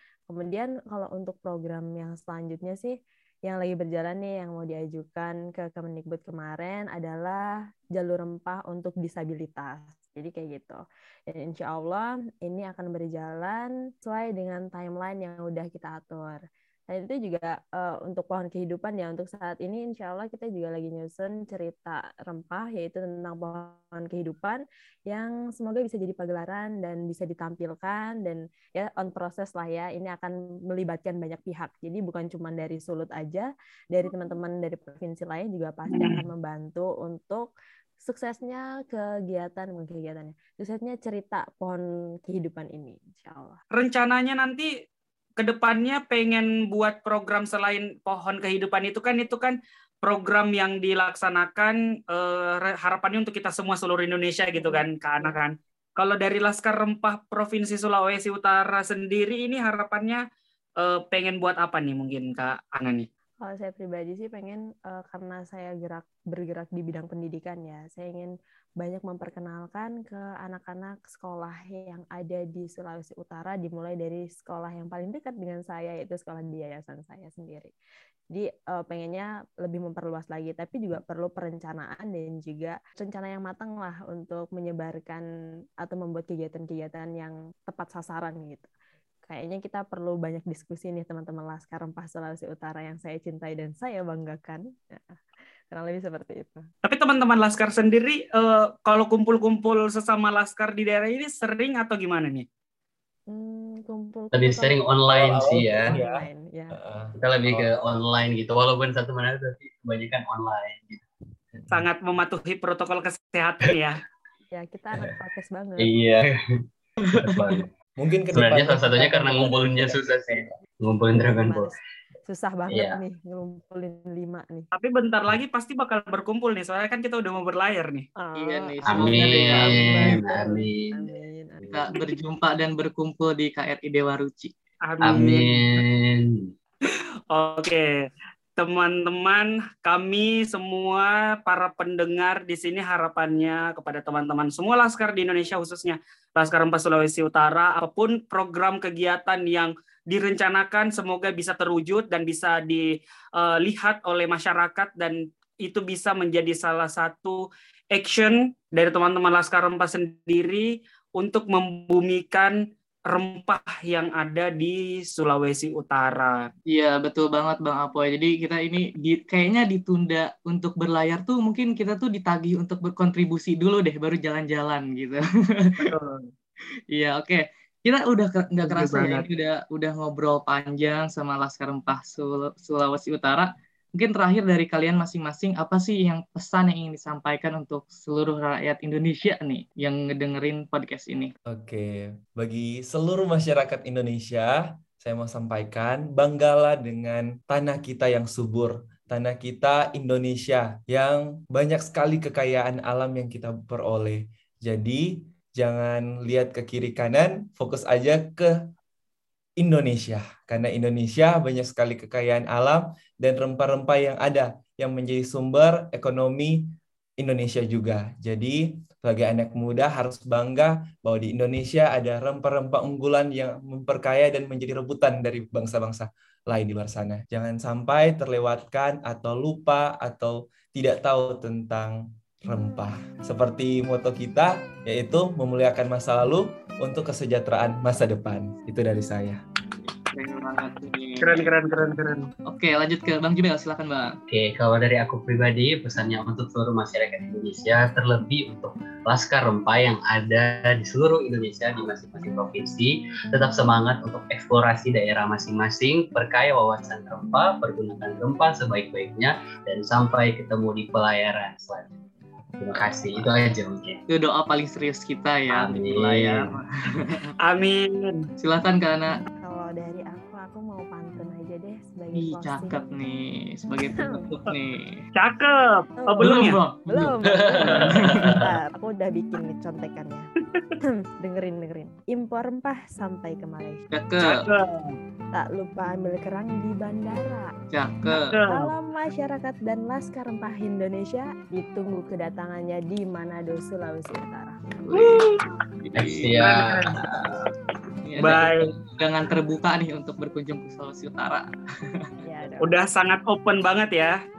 Kemudian kalau untuk program yang selanjutnya sih yang lagi berjalan nih yang mau diajukan ke Kemendikbud kemarin adalah jalur rempah untuk disabilitas. Jadi kayak gitu. Dan insya Allah ini akan berjalan sesuai dengan timeline yang udah kita atur. Dan itu juga uh, untuk pohon kehidupan ya untuk saat ini insya Allah kita juga lagi nyusun cerita rempah yaitu tentang pohon kehidupan yang semoga bisa jadi pagelaran dan bisa ditampilkan dan ya on proses lah ya ini akan melibatkan banyak pihak. Jadi bukan cuma dari Sulut aja, dari teman-teman dari provinsi lain juga pasti akan membantu untuk suksesnya kegiatan kegiatannya suksesnya cerita pohon kehidupan ini insya Allah rencananya nanti ke depannya pengen buat program selain pohon kehidupan itu kan itu kan program yang dilaksanakan eh, harapannya untuk kita semua seluruh Indonesia gitu kan ke anak kan. Kalau dari Laskar Rempah Provinsi Sulawesi Utara sendiri ini harapannya eh, pengen buat apa nih mungkin Kak Ana nih? Kalau saya pribadi sih pengen uh, karena saya gerak bergerak di bidang pendidikan ya, saya ingin banyak memperkenalkan ke anak-anak sekolah yang ada di Sulawesi Utara dimulai dari sekolah yang paling dekat dengan saya yaitu sekolah di yayasan saya sendiri. Jadi uh, pengennya lebih memperluas lagi, tapi juga perlu perencanaan dan juga rencana yang matang lah untuk menyebarkan atau membuat kegiatan-kegiatan yang tepat sasaran gitu kayaknya kita perlu banyak diskusi nih teman-teman Laskar Rempah Sulawesi Utara yang saya cintai dan saya banggakan. Kurang lebih seperti itu. Tapi teman-teman Laskar sendiri, uh, kalau kumpul-kumpul sesama Laskar di daerah ini sering atau gimana nih? Hmm, kumpul, Lebih sering online oh, sih ya. Online, ya. Kita lebih ke online gitu, walaupun satu mana tapi kebanyakan online gitu. Sangat mematuhi protokol kesehatan ya. ya, kita anak prokes banget. Iya. Mungkin ke Sebenarnya salah satunya karena ngumpulinnya susah sih. Ngumpulin Dragon Ball. Susah banget yeah. nih ngumpulin lima nih. Tapi bentar lagi pasti bakal berkumpul nih, soalnya kan kita udah mau berlayar nih. Oh, iya nih. Amin. Amin. Amin. Amin. Kita berjumpa dan berkumpul di KRI Dewa Ruci. Amin. Amin. Oke teman-teman kami semua para pendengar di sini harapannya kepada teman-teman semua laskar di Indonesia khususnya Laskar Empat Sulawesi Utara apa pun program kegiatan yang direncanakan semoga bisa terwujud dan bisa dilihat oleh masyarakat dan itu bisa menjadi salah satu action dari teman-teman Laskar Empat sendiri untuk membumikan rempah yang ada di Sulawesi Utara. Iya, betul banget Bang Apoy. Jadi kita ini di, kayaknya ditunda untuk berlayar tuh mungkin kita tuh ditagih untuk berkontribusi dulu deh baru jalan-jalan gitu. Iya, oke. Okay. Kita udah nggak kerasa ya, udah udah ngobrol panjang sama Laskar Rempah Sul Sulawesi Utara. Mungkin terakhir dari kalian masing-masing, apa sih yang pesan yang ingin disampaikan untuk seluruh rakyat Indonesia nih yang ngedengerin podcast ini? Oke, bagi seluruh masyarakat Indonesia, saya mau sampaikan, banggalah dengan tanah kita yang subur, tanah kita Indonesia yang banyak sekali kekayaan alam yang kita peroleh. Jadi, jangan lihat ke kiri kanan, fokus aja ke Indonesia. Karena Indonesia banyak sekali kekayaan alam dan rempah-rempah yang ada yang menjadi sumber ekonomi Indonesia juga. Jadi sebagai anak muda harus bangga bahwa di Indonesia ada rempah-rempah unggulan yang memperkaya dan menjadi rebutan dari bangsa-bangsa lain di luar sana. Jangan sampai terlewatkan atau lupa atau tidak tahu tentang rempah. Seperti moto kita yaitu memuliakan masa lalu untuk kesejahteraan masa depan. Itu dari saya. Keren banget Keren, keren, keren, keren. Oke, lanjut ke Bang Jumel, silakan Bang. Oke, kalau dari aku pribadi, pesannya untuk seluruh masyarakat Indonesia, terlebih untuk Laskar Rempah yang ada di seluruh Indonesia di masing-masing provinsi, tetap semangat untuk eksplorasi daerah masing-masing, berkaya wawasan rempah, pergunakan rempah sebaik-baiknya, dan sampai ketemu di pelayaran selanjutnya. Terima kasih. Itu aja mungkin. Itu doa paling serius kita ya. Amin. Ya. Amin. Silakan Kana. Kalau dari aku, aku mau deh sebagai Ih, cakep nih. Sebagai penutup nih. Cakep. Oh, oh belum, ya? Belum. Bentar, aku udah bikin nih contekannya. dengerin, dengerin. Impor rempah sampai ke Malaysia. Cakep. Tak lupa ambil kerang di bandara. Cakep. Kalau masyarakat dan Laskar Rempah Indonesia ditunggu kedatangannya di Manado, Sulawesi Utara. Siap. Baik. Dengan terbuka nih untuk berkunjung ke Sulawesi Utara. Ya, udah sangat open banget ya.